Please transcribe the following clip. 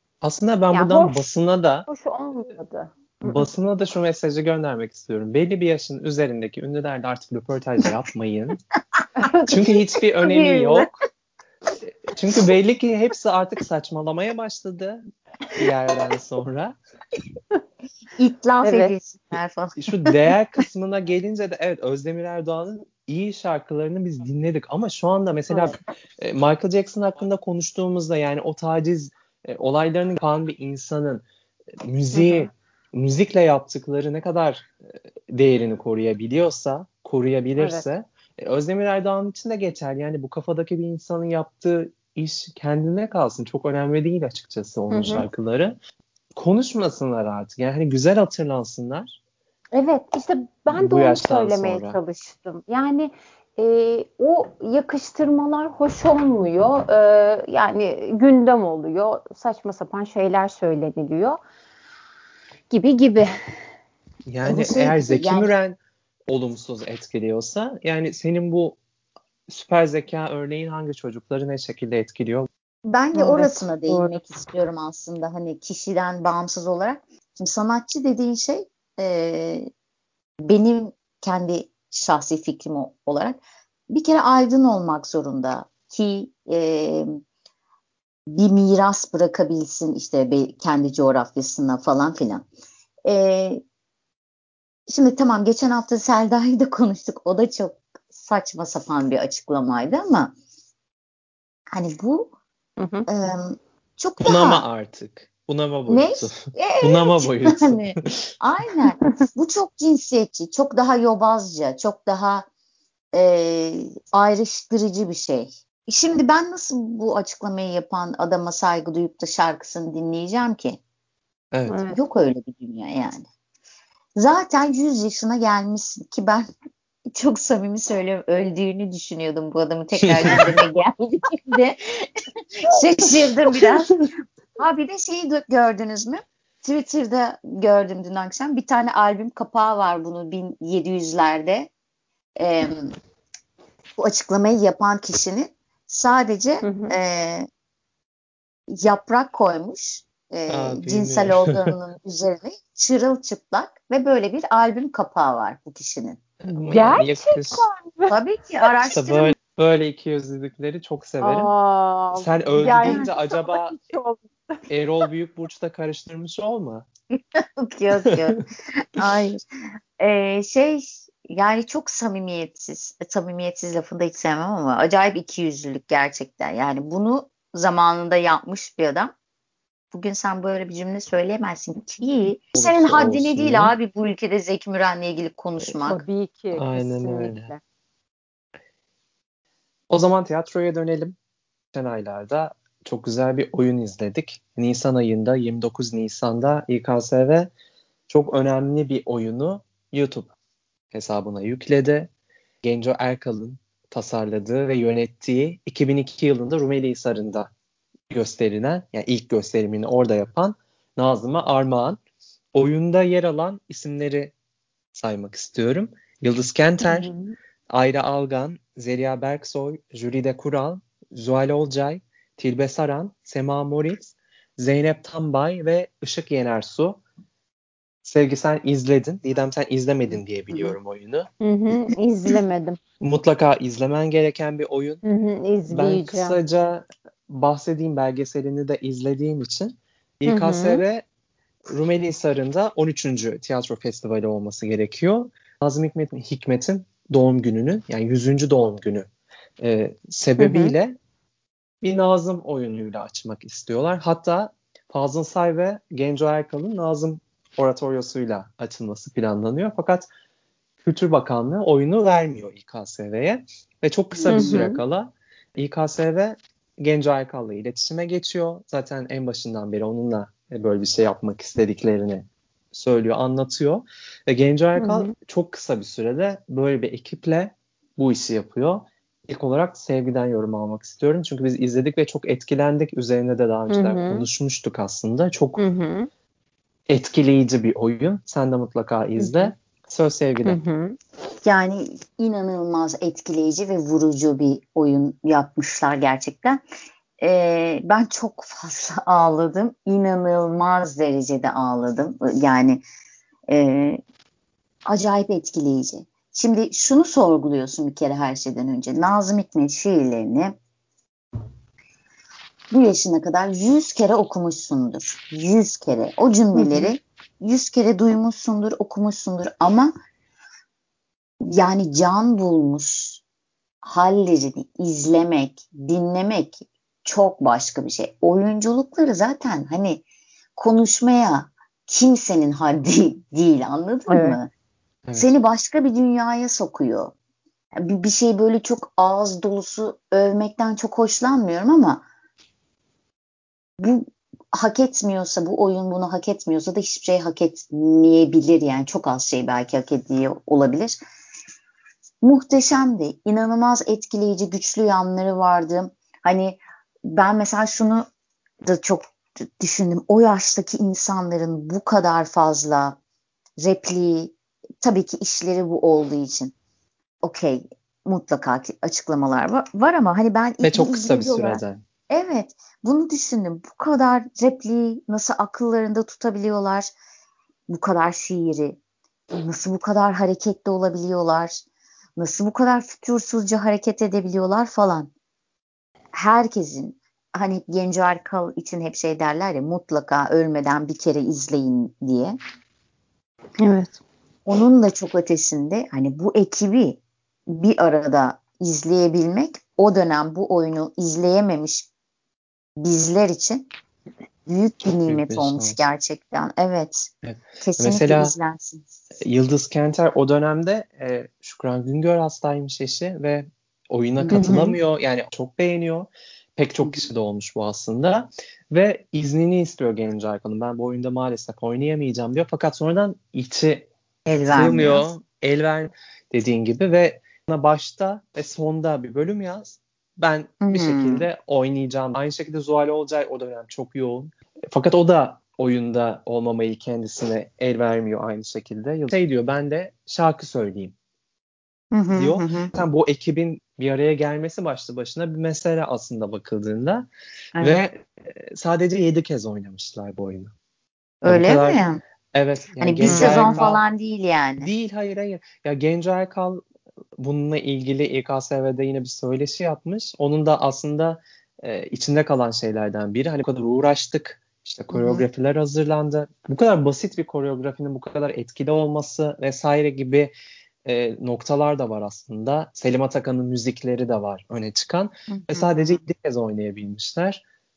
Aslında ben yani buradan hoş, basına da hoş olmadı. Basına da şu mesajı göndermek istiyorum. Belli bir yaşın üzerindeki ünlülerle artık röportaj yapmayın. Çünkü hiçbir önemi yok. Çünkü belli ki hepsi artık saçmalamaya başladı bir yerden sonra. İtlaf evet. edilsinler falan. Şu değer kısmına gelince de evet Özdemir Erdoğan'ın iyi şarkılarını biz dinledik ama şu anda mesela evet. Michael Jackson hakkında konuştuğumuzda yani o taciz e, olaylarını yapan bir insanın e, müziği Hı-hı. müzikle yaptıkları ne kadar e, değerini koruyabiliyorsa, koruyabilirse evet. E, Özdemir Erdoğan için de geçer. Yani bu kafadaki bir insanın yaptığı iş kendine kalsın. Çok önemli değil açıkçası onun Hı-hı. şarkıları. Konuşmasınlar artık. Yani hani güzel hatırlansınlar. Evet işte ben de Bu onu söylemeye sonra. çalıştım. Yani e, o yakıştırmalar hoş olmuyor. E, yani gündem oluyor. Saçma sapan şeyler söyleniliyor. Gibi gibi. Yani şey, eğer Zeki yani, Müren olumsuz etkiliyorsa yani senin bu süper zeka örneğin hangi çocukları ne şekilde etkiliyor? Ben de evet, orasına değinmek doğru. istiyorum aslında hani kişiden bağımsız olarak. Şimdi sanatçı dediğin şey e, benim kendi şahsi fikrim olarak bir kere aydın olmak zorunda ki e, bir miras bırakabilsin işte kendi coğrafyasına falan filan. E, şimdi tamam geçen hafta Selda'yı da konuştuk. O da çok saçma sapan bir açıklamaydı ama hani bu hı hı. E, çok Bunama daha... artık. Bunama boyutu. Ne? Evet, Bunama boyutu. Yani, aynen. Bu çok cinsiyetçi, çok daha yobazca, çok daha e, ayrıştırıcı bir şey. Şimdi ben nasıl bu açıklamayı yapan adama saygı duyup da şarkısını dinleyeceğim ki? Evet. Yok öyle bir dünya yani. Zaten 100 yaşına gelmişsin ki ben çok samimi söylüyorum öldüğünü düşünüyordum bu adamı tekrar gündeme geldiğinde. Şaşırdım biraz. Ha bir de şeyi gördünüz mü? Twitter'da gördüm dün akşam. Bir tane albüm kapağı var bunu 1700'lerde. Ee, bu açıklamayı yapan kişinin sadece hı hı. E, yaprak koymuş e, Aa, cinsel olduğunun üzerine çırılçıplak ve böyle bir albüm kapağı var bu kişinin. Gerçekten Tabii ki araştırın. İşte böyle, böyle iki yüzlülükleri çok severim. Aa, Sen öldüğünce acaba Erol Büyükburç'ta karıştırmış olma. yok yok yok. Hayır. Ee, şey yani çok samimiyetsiz. Samimiyetsiz lafını da hiç sevmem ama acayip ikiyüzlülük gerçekten. Yani bunu zamanında yapmış bir adam. Bugün sen böyle bir cümle söyleyemezsin ki. Senin haddine değil ya. abi bu ülkede Zeki Müren'le ilgili konuşmak. Tabii ki. Aynen kesinlikle. öyle. O zaman tiyatroya dönelim. Geçen aylarda çok güzel bir oyun izledik. Nisan ayında 29 Nisan'da İKSV çok önemli bir oyunu YouTube hesabına yükledi. Genco Erkal'ın tasarladığı ve yönettiği 2002 yılında Rumeli Hisarı'nda gösterilen yani ilk gösterimini orada yapan Nazım'a Armağan. Oyunda yer alan isimleri saymak istiyorum. Yıldız Kenter, hı hı. Ayra Algan, Zeliha Berksoy, Jülide Kural, Zuhal Olcay, Tilbe Saran, Sema Moritz, Zeynep Tambay ve Işık Yenersu. Sevgi sen izledin. Didem sen izlemedin diye biliyorum hı oyunu. Hı hı, izlemedim. Mutlaka izlemen gereken bir oyun. Hı hı, izleyeceğim. Ben kısaca bahsedeyim belgeselini de izlediğim için. İKSV Rumeli Hisarı'nda 13. tiyatro festivali olması gerekiyor. Nazım Hikmet'in Hikmet'in doğum gününü yani 100. doğum günü e, sebebiyle hı hı. bir Nazım oyunuyla açmak istiyorlar. Hatta Fazıl Say ve Genco Erkal'ın Nazım oratoryosuyla açılması planlanıyor. Fakat Kültür Bakanlığı oyunu vermiyor İKSV'ye ve çok kısa bir süre kala İKSV Genco Erkal'la iletişime geçiyor. Zaten en başından beri onunla böyle bir şey yapmak istediklerini söylüyor, anlatıyor. Ve Genco Erkal hı hı. çok kısa bir sürede böyle bir ekiple bu işi yapıyor. İlk olarak sevgiden yorum almak istiyorum. Çünkü biz izledik ve çok etkilendik. Üzerine de daha hı hı. konuşmuştuk aslında. Çok hı hı. etkileyici bir oyun. Sen de mutlaka izle. Hı hı. Söz sevgide. Hı hı. Yani inanılmaz etkileyici ve vurucu bir oyun yapmışlar gerçekten. E, ben çok fazla ağladım. İnanılmaz derecede ağladım. Yani e, acayip etkileyici. Şimdi şunu sorguluyorsun bir kere her şeyden önce. Nazım Hikmet şiirlerini bu yaşına kadar yüz kere okumuşsundur. Yüz kere. O cümleleri yüz kere duymuşsundur, okumuşsundur ama yani can bulmuş hallerini izlemek, dinlemek çok başka bir şey. Oyunculukları zaten hani konuşmaya kimsenin haddi değil anladın evet. mı? Evet. Seni başka bir dünyaya sokuyor. Bir, bir şey böyle çok ağız dolusu övmekten çok hoşlanmıyorum ama bu hak etmiyorsa bu oyun bunu hak etmiyorsa da hiçbir şey hak etmeyebilir yani çok az şey belki hak ediyor olabilir. Muhteşemdi. inanılmaz etkileyici, güçlü yanları vardı. Hani ben mesela şunu da çok düşündüm. O yaştaki insanların bu kadar fazla repliği, tabii ki işleri bu olduğu için okey mutlaka açıklamalar var, var ama hani ben ve çok kısa bir sürede. Evet, bunu düşündüm. Bu kadar repliği nasıl akıllarında tutabiliyorlar? Bu kadar şiiri, nasıl bu kadar hareketli olabiliyorlar? Nasıl bu kadar fütursuzca hareket edebiliyorlar falan. Herkesin hani Genco Erkal için hep şey derler ya mutlaka ölmeden bir kere izleyin diye. Evet. Onun da çok ötesinde hani bu ekibi bir arada izleyebilmek o dönem bu oyunu izleyememiş bizler için büyük bir nimet büyük bir olmuş şans. gerçekten. Evet. evet. Kesinlikle Mesela, izlensin. Yıldız Kenter o dönemde e, Şükran Güngör hastaymış eşi ve oyuna katılamıyor. Yani çok beğeniyor. Pek çok kişi de olmuş bu aslında. Ve iznini istiyor genç Erkan'ın. Ben bu oyunda maalesef oynayamayacağım diyor. Fakat sonradan içi el sığmıyor. El ver dediğin gibi ve başta ve sonda bir bölüm yaz. Ben hmm. bir şekilde oynayacağım. Aynı şekilde Zuhal Olcay o dönem çok yoğun. Fakat o da oyunda olmamayı kendisine el vermiyor aynı şekilde. Şey diyor ben de şarkı söyleyeyim hı diyor. Hı hı. bu ekibin bir araya gelmesi başlı başına bir mesele aslında bakıldığında evet. ve sadece 7 kez oynamışlar bu oyunu. Öyle kadar, mi? Evet. Yani hani bir sezon Erkal, falan değil yani. Değil hayır hayır. Ya Genco Erkal bununla ilgili İKSV'de yine bir söyleşi yapmış. Onun da aslında e, içinde kalan şeylerden biri. Hani bu kadar uğraştık. İşte koreografiler Hı-hı. hazırlandı. Bu kadar basit bir koreografinin bu kadar etkili olması vesaire gibi e, noktalar da var aslında. Selim Atakan'ın müzikleri de var öne çıkan. Hı-hı. Ve sadece ilk kez oynayabilmişler.